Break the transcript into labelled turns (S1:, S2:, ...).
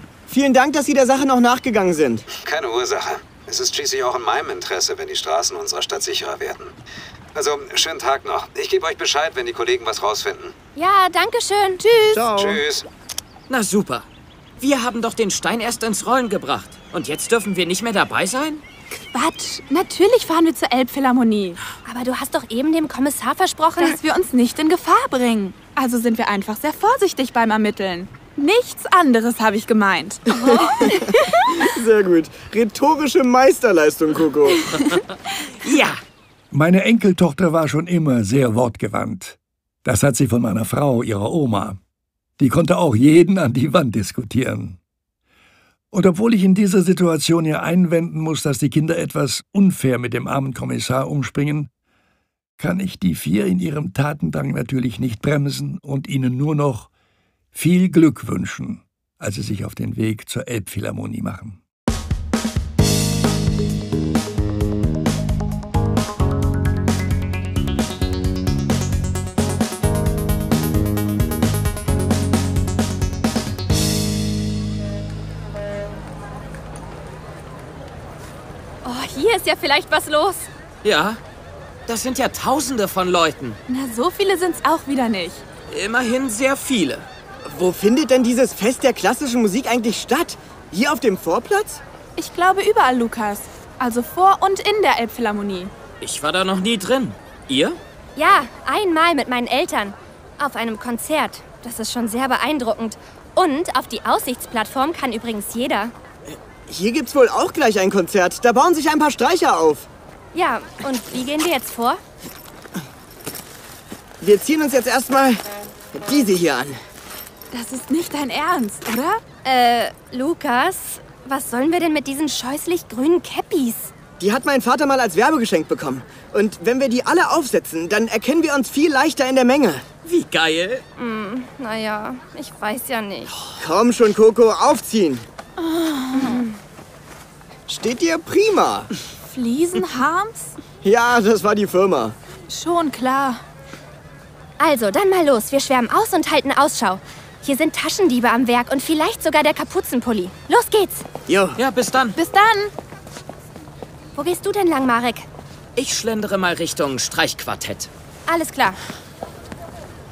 S1: Vielen Dank, dass Sie der Sache noch nachgegangen sind.
S2: Keine Ursache. Es ist schließlich auch in meinem Interesse, wenn die Straßen unserer Stadt sicherer werden. Also, schönen Tag noch. Ich gebe euch Bescheid, wenn die Kollegen was rausfinden.
S3: Ja, danke schön. Tschüss.
S2: Tschüss.
S4: Na super. Wir haben doch den Stein erst ins Rollen gebracht. Und jetzt dürfen wir nicht mehr dabei sein?
S5: Quatsch, natürlich fahren wir zur Elbphilharmonie.
S3: Aber du hast doch eben dem Kommissar versprochen,
S5: Dass wir uns nicht in Gefahr bringen. Also sind wir einfach sehr vorsichtig beim Ermitteln. Nichts anderes habe ich gemeint.
S3: Oh,
S1: Sehr gut. Rhetorische Meisterleistung, Coco.
S4: ja.
S6: Meine Enkeltochter war schon immer sehr wortgewandt. Das hat sie von meiner Frau, ihrer Oma. Die konnte auch jeden an die Wand diskutieren. Und obwohl ich in dieser Situation ihr einwenden muss, dass die Kinder etwas unfair mit dem armen Kommissar umspringen, kann ich die vier in ihrem Tatendrang natürlich nicht bremsen und ihnen nur noch viel Glück wünschen, als sie sich auf den Weg zur Elbphilharmonie machen.
S3: oh, ja vielleicht was los.
S4: Ja, das sind ja Tausende von Leuten.
S5: Na, so viele sind's auch wieder nicht.
S4: Immerhin sehr viele.
S1: Wo findet denn dieses Fest der klassischen Musik eigentlich statt? Hier auf dem Vorplatz?
S5: Ich glaube überall, Lukas. Also vor und in der Elbphilharmonie.
S4: Ich war da noch nie drin. Ihr?
S3: Ja, einmal mit meinen Eltern. Auf einem Konzert. Das ist schon sehr beeindruckend. Und auf die Aussichtsplattform kann übrigens jeder.
S1: Hier gibt's wohl auch gleich ein Konzert. Da bauen sich ein paar Streicher auf.
S3: Ja, und wie gehen wir jetzt vor?
S1: Wir ziehen uns jetzt erstmal diese hier an.
S5: Das ist nicht dein Ernst, oder?
S3: Äh, Lukas, was sollen wir denn mit diesen scheußlich grünen Cappies?
S1: Die hat mein Vater mal als Werbegeschenk bekommen. Und wenn wir die alle aufsetzen, dann erkennen wir uns viel leichter in der Menge.
S4: Wie geil.
S3: Hm, naja, ich weiß ja nicht.
S1: Komm schon, Coco, aufziehen.
S3: Oh.
S1: Steht dir prima.
S5: Fliesenharms?
S1: Ja, das war die Firma.
S5: Schon klar.
S3: Also, dann mal los. Wir schwärmen aus und halten Ausschau. Hier sind Taschendiebe am Werk und vielleicht sogar der Kapuzenpulli. Los geht's.
S1: Jo.
S4: Ja, bis dann.
S5: Bis dann.
S3: Wo gehst du denn lang, Marek?
S4: Ich schlendere mal Richtung Streichquartett.
S3: Alles klar.